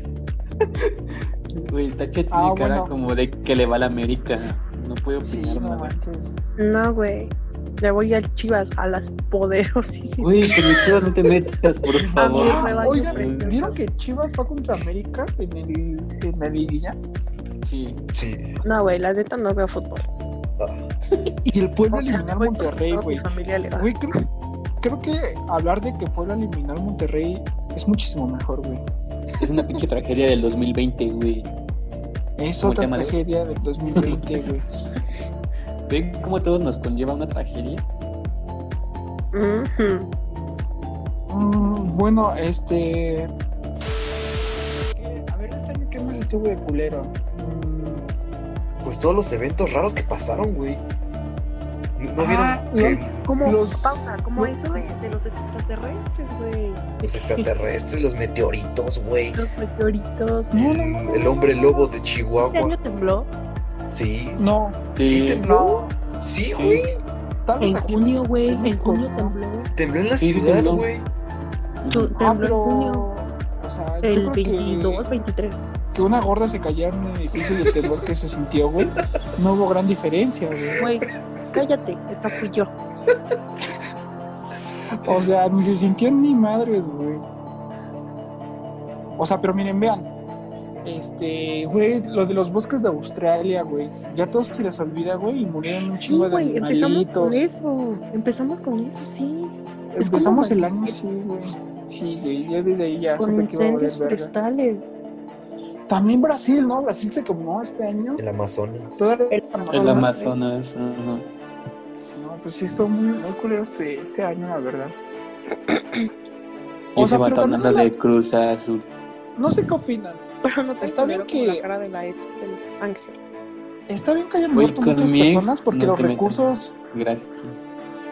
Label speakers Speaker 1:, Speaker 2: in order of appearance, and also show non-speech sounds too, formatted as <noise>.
Speaker 1: Güey, Tache tiene
Speaker 2: Ah,
Speaker 1: cara
Speaker 2: bueno.
Speaker 1: como de que le va a la América. No puedo
Speaker 2: Sí,
Speaker 1: opinar
Speaker 2: no
Speaker 1: nada.
Speaker 2: manches.
Speaker 3: No, güey. Le voy al Chivas, a las poderosísimas.
Speaker 1: Güey, pero
Speaker 2: <laughs>
Speaker 1: Chivas no te metas, por favor.
Speaker 3: Ah, rebaño
Speaker 2: Oigan,
Speaker 3: precioso.
Speaker 2: ¿vieron que Chivas va contra América en, el, en la liguilla?
Speaker 1: Sí.
Speaker 4: Sí.
Speaker 3: No, güey, la neta no veo fútbol.
Speaker 4: Ah,
Speaker 2: Y el pueblo
Speaker 3: O sea,
Speaker 2: eliminar
Speaker 3: voy
Speaker 2: Monterrey,
Speaker 3: porque toda
Speaker 2: güey.
Speaker 3: Mi familia le va.
Speaker 2: Güey, creo, creo que hablar de que Puebla eliminar Monterrey es muchísimo mejor, güey.
Speaker 1: Es una pinche tragedia del 2020, güey.
Speaker 2: Es
Speaker 1: Como el
Speaker 2: otra
Speaker 1: tema de hoy.
Speaker 2: tragedia del
Speaker 3: <laughs>
Speaker 2: 2020, güey.
Speaker 1: ¿Ven cómo todos nos conlleva una tragedia?
Speaker 3: Ujú.
Speaker 2: Mm, bueno, este. ¿qué? A ver, este año, ¿qué más estuvo de culero? Mm,
Speaker 4: Pues todos los eventos raros que pasaron, güey. ¿No, no
Speaker 2: Ah,
Speaker 4: vieron que
Speaker 2: no.
Speaker 3: Como
Speaker 2: Los-
Speaker 3: pausa, como
Speaker 2: los-
Speaker 3: eso de, de los extraterrestres, güey.
Speaker 4: los extraterrestres, los meteoritos, güey?
Speaker 3: Los meteoritos.
Speaker 2: No, no, no,
Speaker 4: El,
Speaker 2: no,
Speaker 4: el hombre
Speaker 2: no,
Speaker 4: lobo de
Speaker 3: Este
Speaker 4: Chihuahua.
Speaker 3: año tembló.
Speaker 4: Sí.
Speaker 2: No,
Speaker 4: Sí, te-
Speaker 2: no.
Speaker 4: Sí, güey.
Speaker 2: Tal vez
Speaker 3: En
Speaker 2: aquí.
Speaker 3: junio, güey.
Speaker 2: en
Speaker 3: En junio
Speaker 2: junio.
Speaker 3: tembló.
Speaker 4: Tembló en la
Speaker 1: Sí,
Speaker 4: ciudad,
Speaker 1: tembló.
Speaker 4: güey.
Speaker 3: Tu-
Speaker 1: Ujú.
Speaker 2: Ah,
Speaker 3: tembló en
Speaker 2: pero.
Speaker 3: junio.
Speaker 2: O sea,
Speaker 3: El
Speaker 2: yo creo que-
Speaker 3: 22, 23.
Speaker 2: que una gorda se cayera en un edificio y el temor que se sintió, güey, no hubo gran diferencia, güey.
Speaker 3: Güey, cállate, esa fui yo.
Speaker 2: O sea, ni se sintió ni madres, güey. O sea, pero miren, vean. Este, güey, lo de los bosques de Australia, güey. Ya todos se les olvida, güey, y murieron un
Speaker 3: Sí,
Speaker 2: chingo de
Speaker 3: güey, empezamos con
Speaker 2: animalitos.
Speaker 3: eso. Empezamos con eso, sí. es como
Speaker 2: Empezamos el año,
Speaker 3: amanecer.
Speaker 2: sí, güey. Sí, güey, yo desde ahí ya
Speaker 3: Con
Speaker 2: supe que iba a valer
Speaker 3: incendios pues.
Speaker 2: verga.
Speaker 3: forestales.
Speaker 2: También Brasil, ¿no? Brasil se quemó este año.
Speaker 4: El Amazonas.
Speaker 2: Toda la-
Speaker 1: El
Speaker 3: El Amazonas.
Speaker 1: Amazonas. ajá.
Speaker 2: No, pues sí, estuvo muy, muy culero este, este año, la verdad.
Speaker 1: Y
Speaker 2: O
Speaker 1: se
Speaker 2: sea,
Speaker 1: va
Speaker 2: pero también
Speaker 1: hablando
Speaker 2: la-
Speaker 1: de Cruz Azul.
Speaker 2: No sé qué opinan.
Speaker 3: Pero no te
Speaker 2: Está bien
Speaker 3: culero como
Speaker 2: que-
Speaker 3: la cara de la ex del ángel.
Speaker 2: Está bien que hayan
Speaker 1: Güey,
Speaker 2: muerto
Speaker 1: con
Speaker 2: muchas
Speaker 1: mi ex
Speaker 2: personas porque
Speaker 1: no
Speaker 2: los
Speaker 1: te metas.
Speaker 2: recursos,
Speaker 1: Gracias.